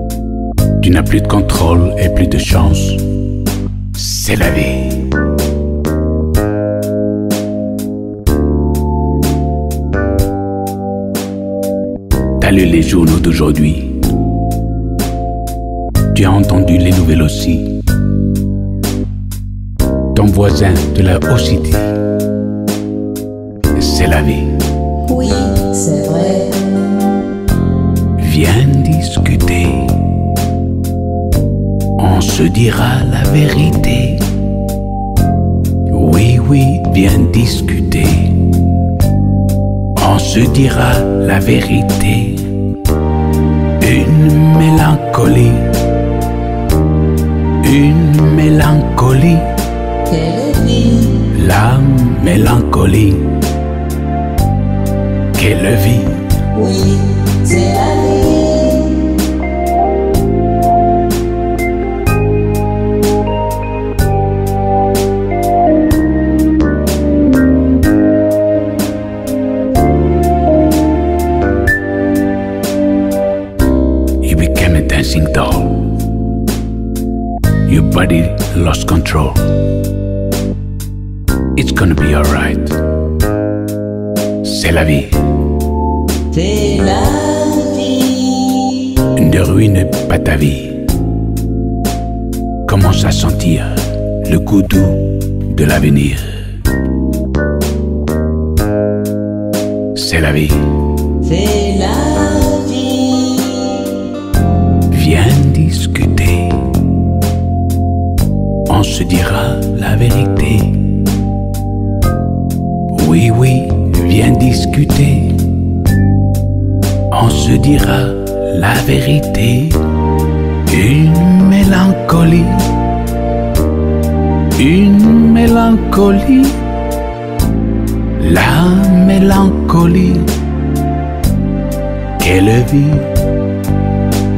Tu n'as plus de contrôle et plus de chance. C'est la vie. T'as lu les journaux d'aujourd'hui. Tu as entendu les nouvelles aussi. Ton voisin te l'a aussi dit. C'est la vie. Oui, c'est vrai. Viens discuter. On se dira la vérité. Oui, oui, viens discuter. On se dira la vérité. Une mélancolie. Une mélancolie. La mélancolie. Quelle vie. Oui, c'est la vie. Dancing doll. Your body lost control. It's gonna be alright. C'est la vie. C'est la vie. Ne ruine pas ta vie. Commence à sentir le goût doux de l'avenir. C'est la vie. C'est la vie. Se dira la vérité. Oui, oui, viens discuter. On se dira la vérité. Une mélancolie. Une mélancolie. La mélancolie. Quelle vie.